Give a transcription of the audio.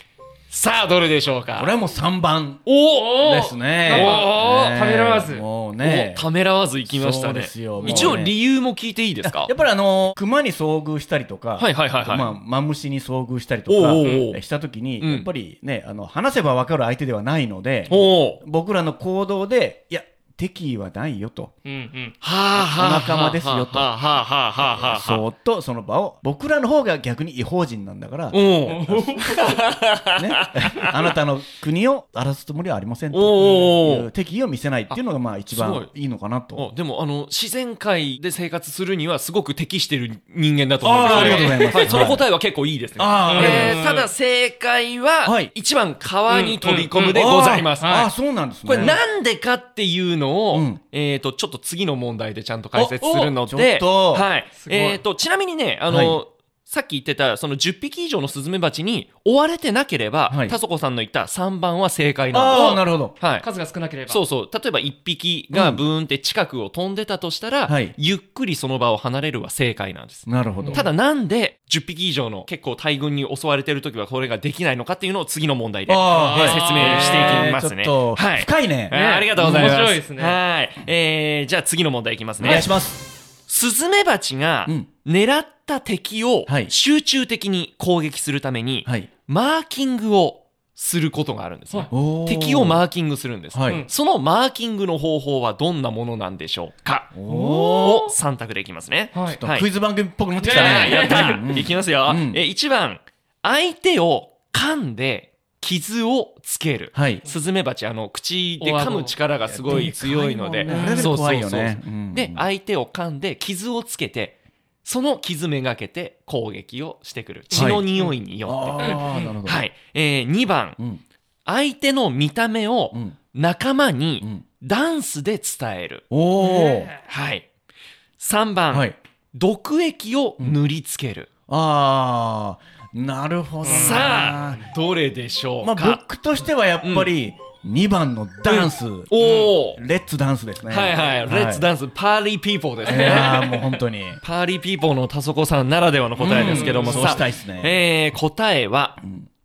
さあ、どれでしょうこかれはもう三番おおですね。おーねためらわずもうおね。ためらわず行きましたそうでねすよ。一も応うね理由も聞いていいですかやっぱりあの、熊に遭遇したりとか、はいはいはいはい。まあ、マムシに遭遇したりとおうかおうおうえした時に、うんやっぱりね、あの、話せば分かる相手ではないので、おお。僕らの行動で、いや、敵意はないよと、うんうん。はあはあはあ。仲間ですよとはあはあはあはあはあ。そーっとその場を、僕らの方が逆に違法人なんだから、 ね、おうあなたの国を荒らすつもりはありませんとおいうう敵意を見せないっていうのが、まあ、一すご番いいいのかなと。おう。でもあの自然界で生活するにはすごく適してる人間だと思いますああ、あけりがとどうございます。はい、その答えは結構いいですね。ああ、えーただ正解ははい1番川に飛び込むでございます。うんうんうんああ、そうなんですね。これなんでかっていうののを、うんえっ、と、ちょっと次の問題でちゃんと解説するのおおちょっで、とはい。ごいえっ、と、ちなみにね、あの、はさっき言ってた、その10匹以上のスズメバチに追われてなければ、はい田底さんの言った3番は正解なんあであ、なるほど。す。はい。数が少なければ。そうそう。例えば1匹がブーンって近くを飛んでたとしたら、はいゆっくりその場を離れるは正解なんです。なるほど。ただなんで10匹以上の結構大群に襲われてる時はこれができないのかっていうのを次の問題であーえーはい説明していきますねえーちょっと、はい深いね。えーありがとうございます。面白いですねはい。えー、じゃあ次の問題いきますお願いねし。ます。スズメバチがうん狙った敵をはい集中的に攻撃するために、はい。マーキングをすることがあるんですね。お敵をマーーキングするんです。はうんい。そのマーキングの方法はどんなものなんでしょうかおを3択でいきますね。はい。ーはいクイズ番組っぽくなってきたはいね。やった、うんいきますよ、うんえ1番相手を噛んで傷をつける、はい。スズメバチあの口で噛む力がすごい強いのでやでかいもんねあれでそう怖いそようそうねうんで相手を噛んで傷をつけてその傷めがけて攻撃をしてくる血の匂いによってくる、はいああ、なるほど。い。えー、2番うん。相手の見た目をうん。仲間うにん。ダンスで伝える、おお。はい3番、はい。毒液を塗りつける、ああ、なるほどな。さあどれでしょうまか、あ僕としてはやっぱり2番のダンス、おお、レッツダンスですね。はいはい、レッツダンスパーリーピーポーですいねやーもう本当に。パーリーピーポーの田底さんならではの答えですけども、うんそうさあしたいっすねえー答えは、